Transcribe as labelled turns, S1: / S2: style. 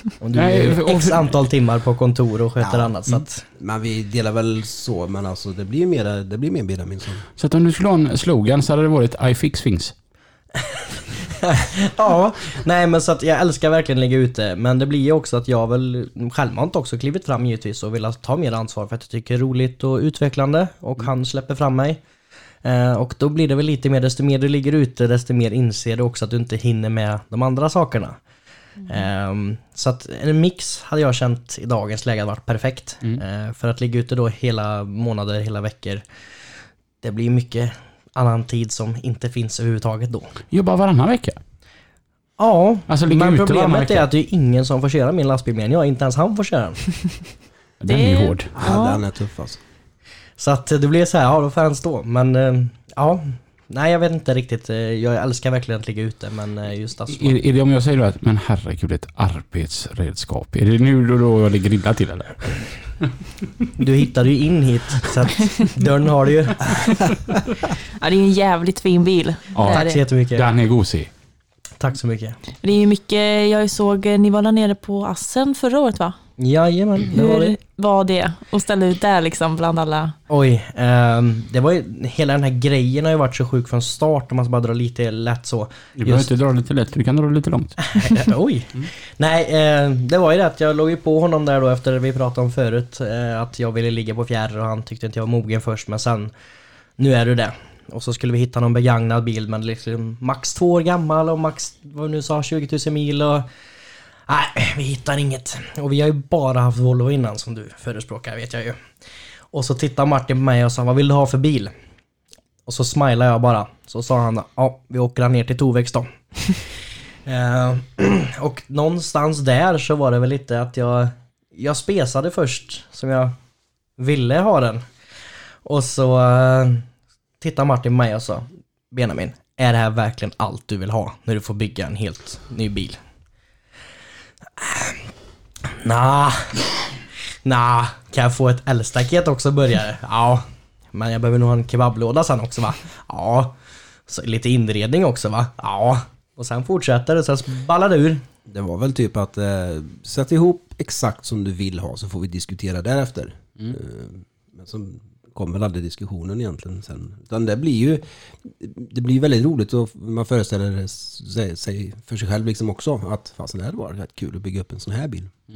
S1: Om du
S2: Nej,
S1: är
S2: för- och-
S1: x antal timmar på kontor och sköter
S3: Ja,
S1: annat. Så att,
S3: Men vi delar väl så, men alltså det blir mer, det blir mer Benjamin som...
S2: Så att om du skulle ha en slogan så hade det varit I fix things.
S1: ja, nej men så att jag älskar verkligen ligga ute. Men det blir ju också att jag väl självmant också klivit fram givetvis och velat ta mer ansvar för att jag tycker det är roligt och utvecklande. Och han släpper fram mig. Eh, och då blir det väl lite mer, desto mer du ligger ute, desto mer inser du också att du inte hinner med de andra sakerna. Ehm, så att en mix hade jag känt i dagens läge hade varit perfekt. Eh, för att ligga ute då hela månader, hela veckor. Det blir mycket annan tid som inte finns överhuvudtaget då.
S2: Jobba varannan vecka.
S1: Ja,
S2: Alltså, ligga
S1: men
S2: ute varannan
S1: problemet
S2: vecka.
S1: är att det är ingen som får köra min lastbil mer än jag, inte ens han får köra den.
S2: Den är ju
S4: Det-
S2: hård.
S3: Ja. Den är tuff alltså.
S1: Så att det blir så här, ja då får han stå. Men eh, ja, nej jag vet inte riktigt. Eh, Jag älskar verkligen att ligga ute men eh, just asfalt.
S2: Är, är det om jag säger då att, men herregud ett arbetsredskap. Är det nu då, då jag ligger illa till eller?
S1: Du hittade ju in hit så att dörren har du ju.
S4: Ja, det är en jävligt fin bil.
S2: Ja.
S4: Det är
S1: Tack så
S4: det.
S1: jättemycket.
S2: Den är gosig.
S1: Tack så mycket.
S4: det är ju mycket, jag såg, eh, ni var där nere på Assen förra året va?
S1: Jajamän, det var det.
S4: Hur var det att ställa ut där liksom bland alla?
S1: Oj, ehm, det var ju, hela den här grejen har ju varit så sjuk från start om man ska bara dra lite lätt så.
S2: Du behöver
S1: Just-
S2: inte dra lite lätt, du kan dra lite långt.
S1: Eh, Oj! Nej, eh, det var ju det att jag låg ju på honom där då efter vi pratade om förut. Eh, att jag ville ligga på fjärr och han tyckte inte jag var mogen först men sen Nu är du det. Och så skulle vi hitta någon begagnad bil men liksom max två år gammal och max vad du nu sa 20 000 mil och Nej, vi hittar inget. Och vi har ju bara haft Volvo innan som du förespråkar vet jag ju. Och så tittar Martin på mig och sa vad vill du ha för bil? Och så smilade jag bara. Så sa han ja, vi åker ner till Tovex då. Eh, och någonstans där så var det väl lite att jag, jag spesade först som jag ville ha den. Och så eh, tittade Martin på mig och sa Benjamin, är det här verkligen allt du vill ha när du får bygga en helt ny bil? Äh, Nah. Nah, kan jag få ett älstaket också började? Ja. Men jag behöver nog ha en kebablåda sen också va? Ja. Så lite inredning också va? Ja. Och sen fortsätter det, sen ballar det ur.
S3: Det var väl typ att eh, sätt ihop exakt som du vill ha så får vi diskutera därefter. Eh, men så kommer väl aldrig diskussionen egentligen sen. Utan det blir ju det blir väldigt roligt och man föreställer sig, sig för sig själv liksom också att fasen det hade varit rätt kul att bygga upp en sån här bil.